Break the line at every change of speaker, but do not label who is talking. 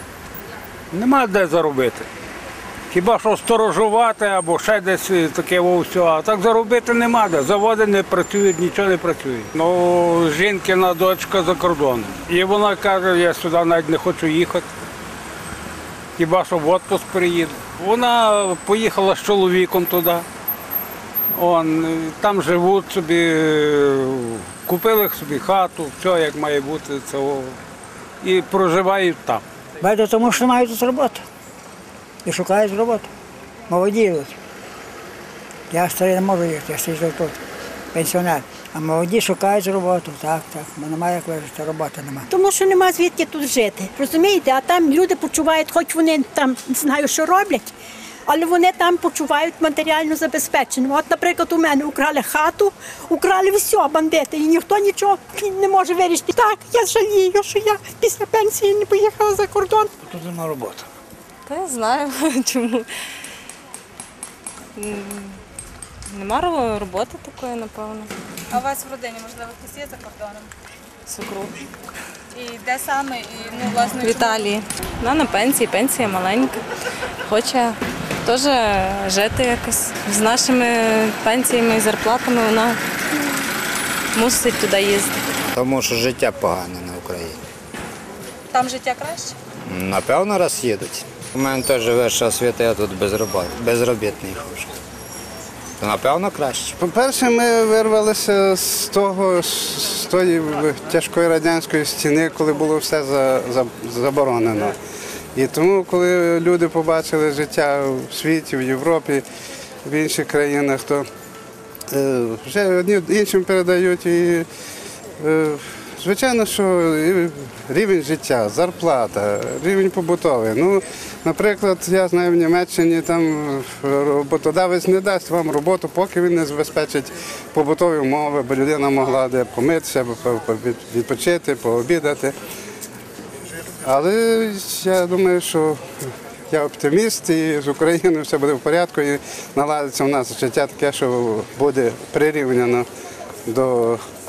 Нема де заробити. Хіба що сторожувати або ще десь е, таке все. А так заробити нема де. Заводи не працюють, нічого не працює. Ну, жінкина дочка за кордоном. І вона каже, я сюди навіть не хочу їхати. Хіба що в відпуск приїду. Вона поїхала з чоловіком туди. Он, е, там живуть собі, е, купили собі хату, все як має бути, це, о, і проживають там.
Байдуже тому, що мають тут роботу. І шукають роботу. Молоді йдуть. Я старий не можу їхати, я сиджу тут, пенсіонер. А молоді шукають роботу. Так, так. Бо немає як вижити, роботи немає.
Тому що нема звідки тут жити. Розумієте? А там люди почувають, хоч вони там не знаю, що роблять, але вони там почувають матеріально забезпеченими. От, наприклад, у мене украли хату, украли все, бандити, і ніхто нічого не може вирішити. Так, я жалію, що я після пенсії не поїхала за кордон.
Тут немає роботи.
Та я знаю, чому. Нема роботи такої, напевно.
А у вас в родині, можливо, хтось є за кордоном?
Сукруг.
І де саме? І ну, власне,
В Італії. Вона на пенсії, пенсія маленька. Хоче теж жити якось. З нашими пенсіями і зарплатами вона мусить туди їздити.
Тому що життя погане на Україні.
там життя краще?
Напевно, раз їдуть. У мене теж вища освіта, я тут безробітний хожу. То напевно краще.
По-перше, ми вирвалися з того з тої тяжкої радянської стіни, коли було все за, за, заборонено. І тому, коли люди побачили життя в світі, в Європі, в інших країнах, то е, вже одні іншим передають і. Е, Звичайно, що рівень життя, зарплата, рівень побутовий. Ну, наприклад, я знаю в Німеччині там роботодавець не дасть вам роботу, поки він не забезпечить побутові умови, бо людина могла де помитися, по- по- відпочити, пообідати. Але я думаю, що я оптиміст і з Україною все буде в порядку і наладиться в нас життя таке, що буде прирівняно до